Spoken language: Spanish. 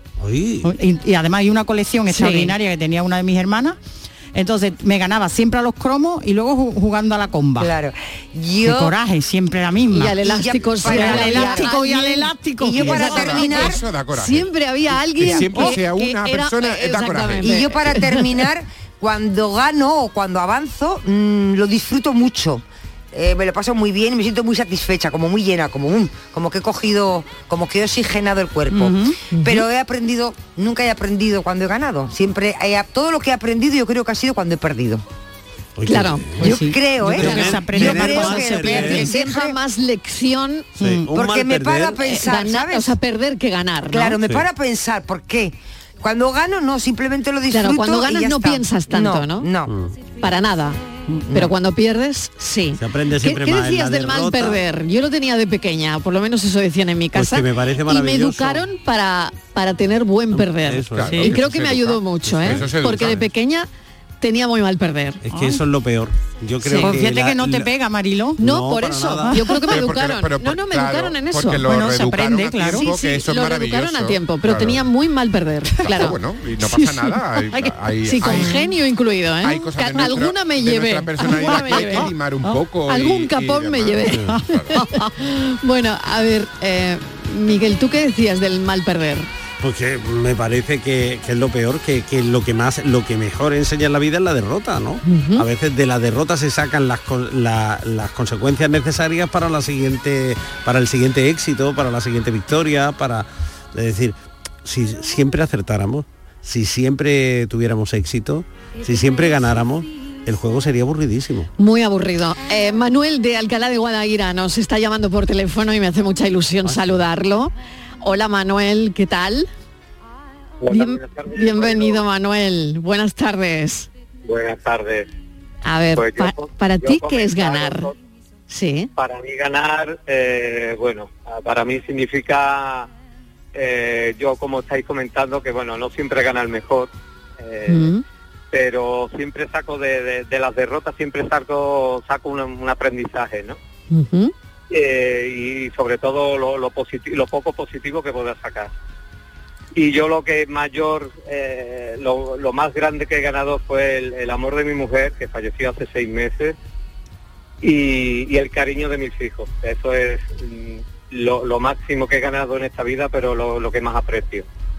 Ay, y, y además hay una colección extraordinaria que tenía una de mis hermanas Entonces me ganaba siempre a los cromos y luego ju- jugando a la comba. Claro. Qué Yo- coraje, siempre la misma. Y al elástico, Y ya- sí, al había elástico, y al alguien- elástico. Y yo para Eso da- terminar, eso da coraje. Siempre había alguien Que siempre que- sea que una era- persona, eh, da coraje. exactamente. Y yo para terminar, cuando gano o cuando avanzo, mm, lo disfruto mucho. Eh, me lo paso muy bien y me siento muy satisfecha, como muy llena, como un, como que he cogido, como que he oxigenado el cuerpo. Pero he aprendido, nunca he aprendido cuando he ganado. Siempre he, ap- todo lo que he aprendido yo creo que ha sido cuando he perdido. Oye, Claro. oye, yo creo, ¿eh? Pues Yo creo que se aprende Yo para creo cuando que se pierde. Te pierde. deja más lección sí, un Mm, Porque mal me para a perder, eh, pensar, ganar, ¿sabes? o sea, perder que ganar. ¿no? Claro, me Sí. para a pensar, ¿por qué? Cuando gano, no, simplemente lo disfruto. Claro, cuando y ganas ya no está. piensas tanto, ¿no? No. Para nada. Pero cuando pierdes, sí. Mm, Se aprende ¿Qué- siempre ¿Qué, más en decías la del mal derrota? perder? Yo lo tenía de pequeña, por lo menos eso decían en mi Pues casa. que me parece y me maravilloso. educaron para, para tener buen perder. Eso es. Claro, Y eso creo se que me educa. ayudó mucho, ¿eh? Eso se educa. Porque de pequeña tenía muy mal perder. Es que eso es lo peor. Yo creo Sí. que Pues fíjate la- que no te la- pega, Marilo. No, No, por para eso. nada. Yo creo que me Pero porque- educaron. pero no, por- no, me claro, educaron en eso. Porque lo Bueno, se reeducaron aprende, a claro. tiempo, Sí, sí, que eso es lo maravilloso. educaron a tiempo, pero Claro. tenía muy mal perder, claro. bueno, y no pasa nada, hay- Hay- hay- sí, con hay- genio incluido, ¿eh? Hay cosas Ca- de nuestra- alguna me de llevé. nuestra personalidad alguna me que hay llevé. que limar un poco y- Algún y capón me demás. llevé. Sí, claro. bueno, a ver, eh, Miguel, ¿tú qué decías del mal perder? Porque me parece que, que es lo peor, que, que lo que más, lo que mejor enseña en la vida es la derrota, ¿no? A veces de la derrota se sacan las, con- la- las consecuencias necesarias para la siguiente, para el siguiente éxito, para la siguiente victoria, para. Es decir, si siempre acertáramos, si siempre tuviéramos éxito, si siempre ganáramos, el juego sería aburridísimo. Muy aburrido. Eh, Manuel de Alcalá de Guadaira nos está llamando por teléfono y me hace mucha Ah, ilusión saludarlo. Hola Manuel, ¿qué tal? Bien- bienvenido Manuel, buenas tardes. Buenas tardes. A ver, Pues yo pa- con- para yo ti, ¿qué es comentaba ganar? con- Sí, Para mí ganar, eh, bueno, para mí significa, eh, yo como estáis comentando, que bueno, no siempre gana el mejor, eh, Mm, pero siempre saco de, de- de las derrotas, siempre saco, saco un, un aprendizaje, ¿no? ujú. Eh, y sobre todo lo, lo, posit- lo poco positivo que pueda sacar. Y yo lo que mayor, eh, lo, lo más grande que he ganado fue el, el amor de mi mujer, que falleció hace seis meses, y, y el cariño de mis hijos. Eso es mm, lo, lo máximo que he ganado en esta vida, pero lo, lo que más aprecio.